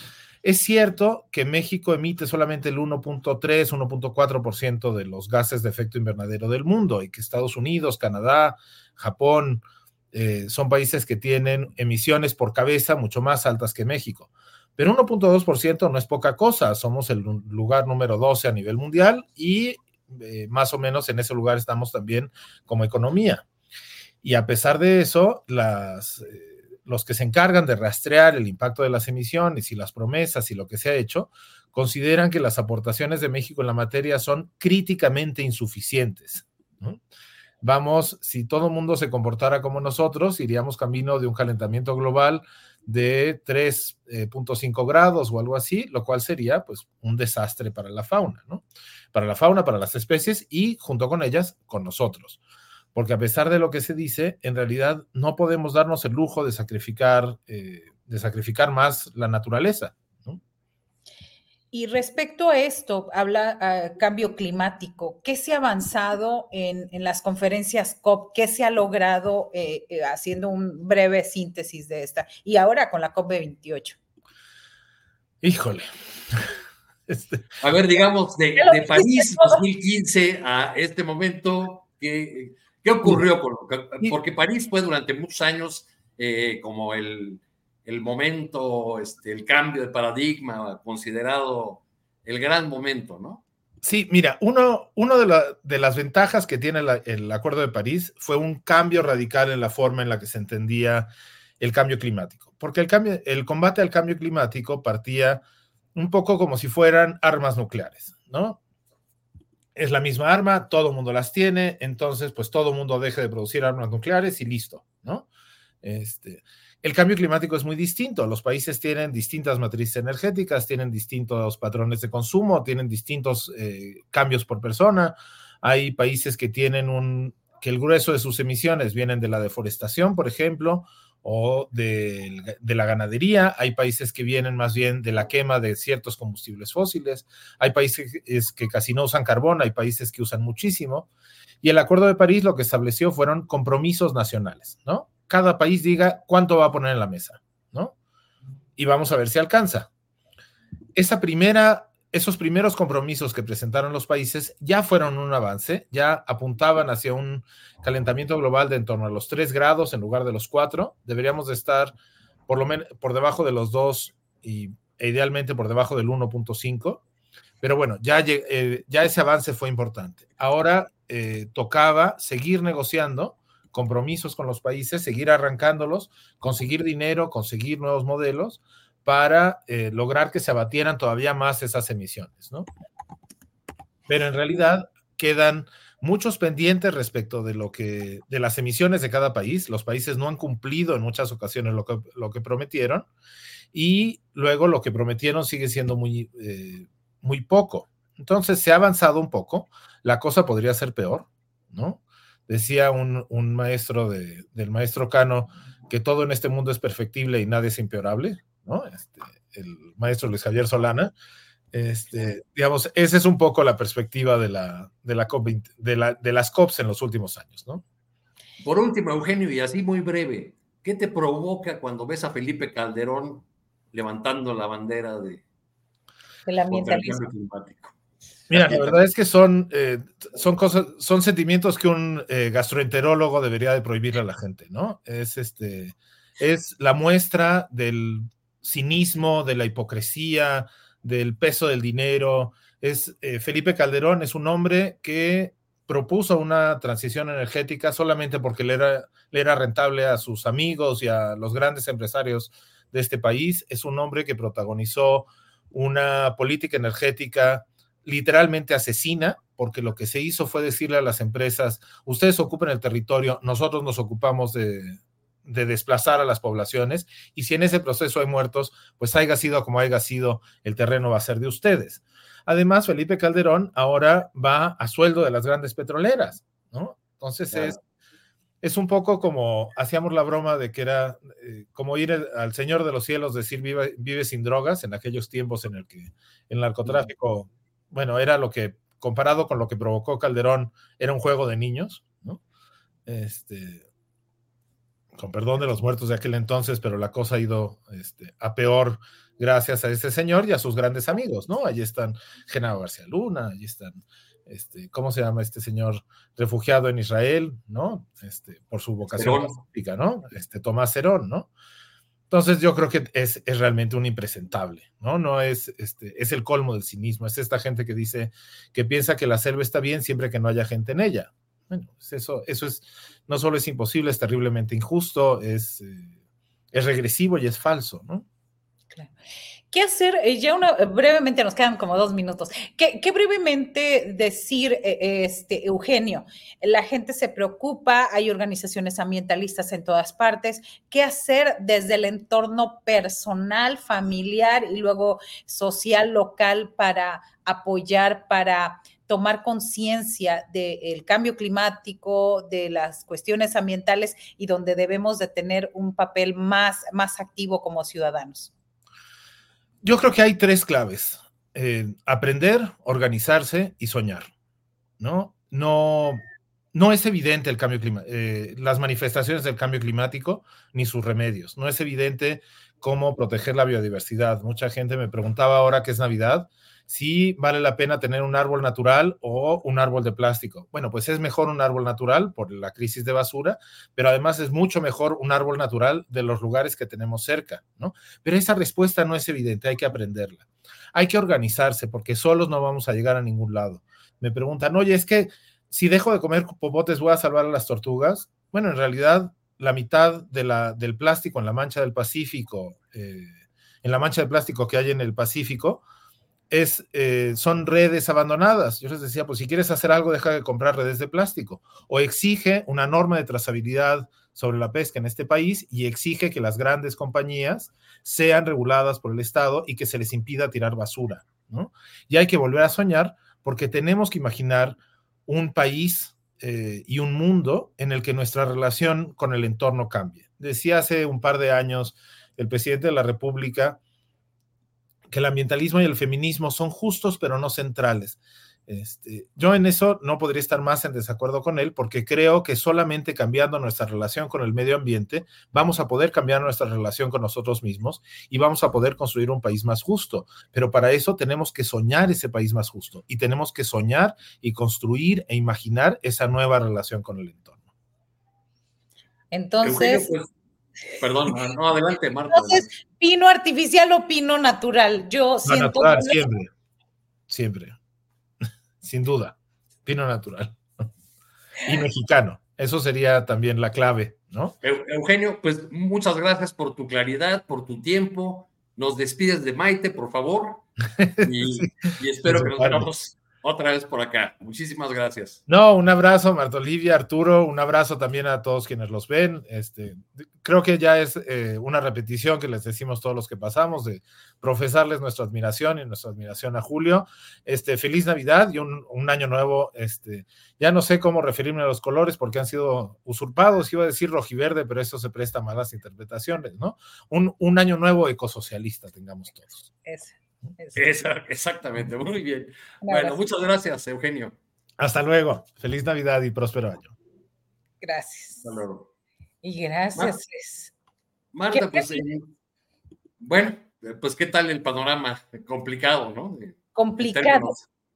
Es cierto que México emite solamente el 1.3, 1.4% de los gases de efecto invernadero del mundo y que Estados Unidos, Canadá, Japón eh, son países que tienen emisiones por cabeza mucho más altas que México. Pero 1.2% no es poca cosa, somos el lugar número 12 a nivel mundial y eh, más o menos en ese lugar estamos también como economía. Y a pesar de eso, las... Eh, los que se encargan de rastrear el impacto de las emisiones y las promesas y lo que se ha hecho, consideran que las aportaciones de México en la materia son críticamente insuficientes. Vamos, si todo el mundo se comportara como nosotros, iríamos camino de un calentamiento global de 3.5 eh, grados o algo así, lo cual sería pues un desastre para la fauna, ¿no? Para la fauna, para las especies y junto con ellas, con nosotros. Porque a pesar de lo que se dice, en realidad no podemos darnos el lujo de sacrificar, eh, de sacrificar más la naturaleza. Y respecto a esto, habla uh, cambio climático. ¿Qué se ha avanzado en, en, las conferencias COP? ¿Qué se ha logrado eh, eh, haciendo un breve síntesis de esta? Y ahora con la COP28. Híjole. Este... A ver, digamos, de, de París 2015 a este momento, ¿qué, qué ocurrió? Con, porque París fue durante muchos años eh, como el, el momento, este, el cambio de paradigma considerado el gran momento, ¿no? Sí, mira, uno, uno de, la, de, las ventajas que tiene la, el Acuerdo de París fue un cambio radical en la forma en la que se entendía el cambio climático, porque el, cambio, el combate al cambio climático partía un poco como si fueran armas nucleares, ¿no? Es la misma arma, todo el mundo las tiene, entonces pues todo el mundo deja de producir armas nucleares y listo, ¿no? Este, el cambio climático es muy distinto. Los países tienen distintas matrices energéticas, tienen distintos patrones de consumo, tienen distintos eh, cambios por persona. Hay países que tienen un, que el grueso de sus emisiones vienen de la deforestación, por ejemplo, o de, la ganadería. Hay países que vienen más bien de la quema de ciertos combustibles fósiles. Hay países que casi no usan carbón, hay países que usan muchísimo. Y el Acuerdo de París lo que estableció fueron compromisos nacionales, ¿no? cada país diga cuánto va a poner en la mesa, ¿no? Y vamos a ver si alcanza. Esa primera, esos primeros compromisos que presentaron los países ya fueron un avance, ya apuntaban hacia un calentamiento global de en torno a los 3 grados en lugar de los 4. Deberíamos de estar por lo menos por debajo de los 2 y e idealmente por debajo del 1.5. Pero bueno, ya, eh, ya ese avance fue importante. Ahora eh, tocaba seguir negociando compromisos con los países, seguir arrancándolos, conseguir dinero, conseguir nuevos modelos para eh, lograr que se abatieran todavía más esas emisiones, ¿no? Pero en realidad quedan muchos pendientes respecto de lo que de las emisiones de cada país. Los países no han cumplido en muchas ocasiones lo que, lo que prometieron y luego lo que prometieron sigue siendo muy, eh, muy poco. Entonces se ha avanzado un poco. La cosa podría ser peor, ¿no? Decía un, un maestro de, del maestro Cano que todo en este mundo es perfectible y nada es impeorable, ¿no? Este, el maestro Luis Javier Solana. Este, digamos, esa es un poco la perspectiva de, la, de, la COP de, la, de las COPs en los últimos años, ¿no? Por último, Eugenio, y así muy breve, ¿qué te provoca cuando ves a Felipe Calderón levantando la bandera de, el ambientalismo climático? Mira, la verdad es que son, eh, son cosas, son sentimientos que un eh, gastroenterólogo debería de prohibirle a la gente, ¿no? Es este, es la muestra del cinismo, de la hipocresía, del peso del dinero. Es eh, Felipe Calderón es un hombre que propuso una transición energética solamente porque le era, le era rentable a sus amigos y a los grandes empresarios de este país. Es un hombre que protagonizó una política energética literalmente asesina, porque lo que se hizo fue decirle a las empresas, ustedes ocupen el territorio, nosotros nos ocupamos de, de desplazar a las poblaciones, y si en ese proceso hay muertos, pues haya sido como haya sido, el terreno va a ser de ustedes. Además, Felipe Calderón ahora va a sueldo de las grandes petroleras, ¿no? Entonces claro. es, es un poco como hacíamos la broma de que era eh, como ir el, al Señor de los Cielos, decir vive, vive, sin drogas en aquellos tiempos en el que el narcotráfico bueno, era lo que, comparado con lo que provocó Calderón, era un juego de niños, ¿no? Este, con perdón de los muertos de aquel entonces, pero la cosa ha ido este, a peor gracias a ese señor y a sus grandes amigos, ¿no? Allí están Genaro García Luna, allí están, este, ¿cómo se llama este señor refugiado en Israel, ¿no? Este, por su vocación política, ¿no? Este, Tomás Cerón, ¿no? Entonces yo creo que es, es, realmente un impresentable, ¿no? No es, este, es el colmo del cinismo, es esta gente que dice, que piensa que la selva está bien siempre que no haya gente en ella. Bueno, pues eso, eso es, no solo es imposible, es terriblemente injusto, es, eh, es regresivo y es falso, ¿no? Claro. ¿Qué hacer? Eh, ya una, brevemente nos quedan como dos minutos. ¿Qué, qué brevemente decir, eh, este, Eugenio? La gente se preocupa, hay organizaciones ambientalistas en todas partes. ¿Qué hacer desde el entorno personal, familiar y luego social, local para apoyar, para tomar conciencia del cambio climático, de las cuestiones ambientales y donde debemos de tener un papel más, más activo como ciudadanos? Yo creo que hay tres claves. Aprender, organizarse y soñar. ¿no? No, no es evidente el cambio climático, eh, las manifestaciones del cambio climático ni sus remedios. No es evidente cómo proteger la biodiversidad. Mucha gente me preguntaba ahora que es Navidad si vale la pena tener un árbol natural o un árbol de plástico. Bueno, pues es mejor un árbol natural por la crisis de basura, pero además es mucho mejor un árbol natural de los lugares que tenemos cerca, ¿no? Pero esa respuesta no es evidente, hay que aprenderla. Hay que organizarse porque solos no vamos a llegar a ningún lado. Me preguntan, oye, es que si dejo de comer popotes voy a salvar a las tortugas. Bueno, en realidad la mitad de la, del plástico en la mancha del Pacífico, eh, en la mancha de plástico que hay en el Pacífico, es, eh, son redes abandonadas. Yo les decía, pues si quieres hacer algo, deja de comprar redes de plástico. O exige una norma de trazabilidad sobre la pesca en este país y exige que las grandes compañías sean reguladas por el Estado y que se les impida tirar basura. Y hay que volver a soñar porque tenemos que imaginar un país eh, y un mundo en el que nuestra relación con el entorno cambie. Decía hace un par de años el presidente de la República que el ambientalismo y el feminismo son justos pero no centrales. Este, yo en eso no podría estar más en desacuerdo con él porque creo que solamente cambiando nuestra relación con el medio ambiente vamos a poder cambiar nuestra relación con nosotros mismos y vamos a poder construir un país más justo. Pero para eso tenemos que soñar ese país más justo y tenemos que soñar y construir e imaginar esa nueva relación con el entorno. Entonces... Pues, perdón, no, adelante, Marta. Entonces, pino artificial o pino natural. Yo siento... Natural, siempre, siempre sin duda. Pino natural. Y mexicano. Eso sería también la clave, ¿no? Eugenio, pues muchas gracias por tu claridad, por tu tiempo. Nos despides de Maite, por favor. Y, y espero que nos veamos otra vez por acá. Muchísimas gracias. No, un abrazo, Marta Olivia, Arturo, un abrazo también a todos quienes los ven. Este, creo que ya es eh, una repetición que les decimos todos los que pasamos de profesarles nuestra admiración y nuestra admiración a Julio. Este, feliz Navidad y un, año nuevo. Este, ya no sé cómo referirme a los colores porque han sido usurpados. Iba a decir rojiverde, pero eso se presta a malas interpretaciones, ¿no? Un, un año nuevo ecosocialista tengamos todos. Ese exactamente, muy bien. Bueno, muchas gracias, Eugenio. Hasta luego. Feliz Navidad y próspero año. Gracias. Hasta luego. Y gracias. Marta, pues, eh, bueno, pues qué tal el panorama complicado, ¿no? Complicado.